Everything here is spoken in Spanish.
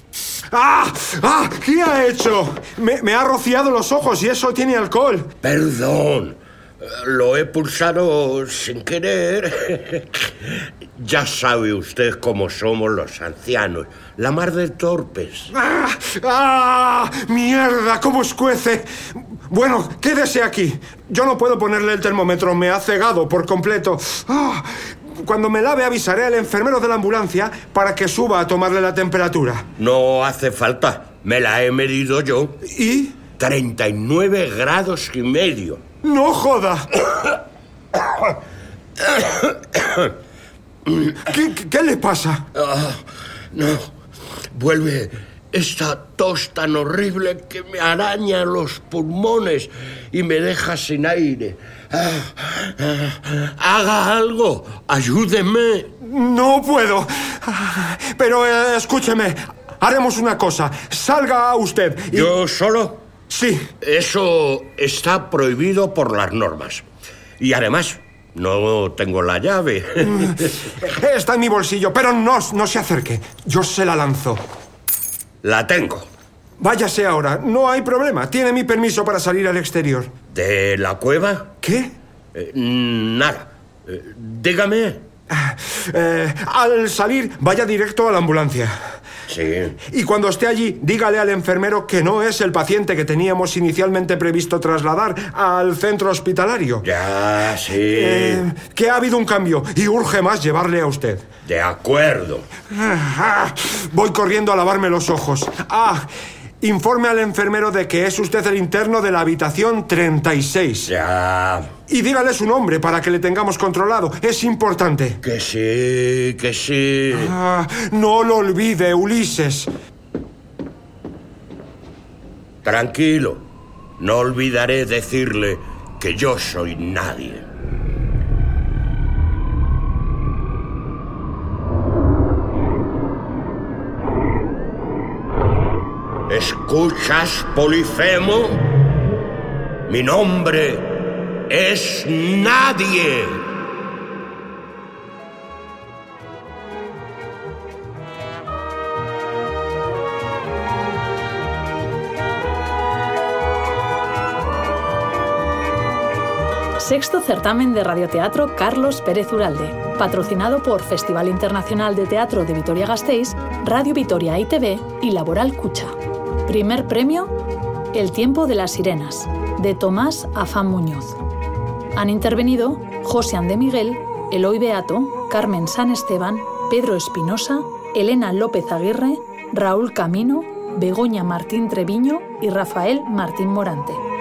¡Ah! ¡Ah! ¿Qué ha hecho? Me, me ha rociado los ojos y eso tiene alcohol. Perdón. Lo he pulsado sin querer. ya sabe usted cómo somos los ancianos. La mar de torpes. ¡Ah! ¡Ah! ¡Mierda! ¿Cómo escuece? Bueno, quédese aquí. Yo no puedo ponerle el termómetro. Me ha cegado por completo. ¡Ah! Cuando me lave avisaré al enfermero de la ambulancia para que suba a tomarle la temperatura. No hace falta. Me la he medido yo. ¿Y? 39 grados y medio. ¡No joda! ¿Qué, qué, qué le pasa? Ah, no, vuelve esta tos tan horrible que me araña los pulmones y me deja sin aire. Ah, ah, haga algo, ayúdeme. No puedo. Pero eh, escúcheme, Haremos una cosa. Salga usted. y- ¿Yo solo? Sí. Eso está prohibido por las normas. Y además, no tengo la llave. Está en mi bolsillo, pero no, no se acerque. Yo se la lanzo. la tengo. Váyase ahora. No hay problema. Tiene mi permiso para salir al exterior. ¿De la cueva? ¿Qué? Eh, nada. Eh, dígame. Ah, eh, al salir, vaya directo a la ambulancia. Sí. Y cuando esté allí, dígale al enfermero que no es el paciente que teníamos inicialmente previsto trasladar al centro hospitalario. Ya, sí. Eh, que ha habido un cambio y urge más llevarle a usted. De acuerdo. Ah, Voy corriendo a lavarme los ojos. Ah, informe al enfermero de que es usted el interno de la habitación 36. Ya. Y dígale su nombre para que le tengamos controlado. Es importante. Que sí, que sí. Ah, no lo olvide, Ulises. Tranquilo. No olvidaré decirle que yo soy nadie. ¿Escuchas, Polifemo? Mi nombre es nadie. Sexto certamen de radioteatro Carlos Pérez Uralde, patrocinado por Festival Internacional de Teatro de Vitoria-Gasteiz, Radio Vitoria ITV y Laboral Cucha. Primer premio, El tiempo de las sirenas, de Tomás Afán Muñoz. Han intervenido José de Miguel, Eloy Beato, Carmen San Esteban, Pedro Espinosa, Elena López Aguirre, Raúl Camino, Begoña Martín Treviño y Rafael Martín Morante.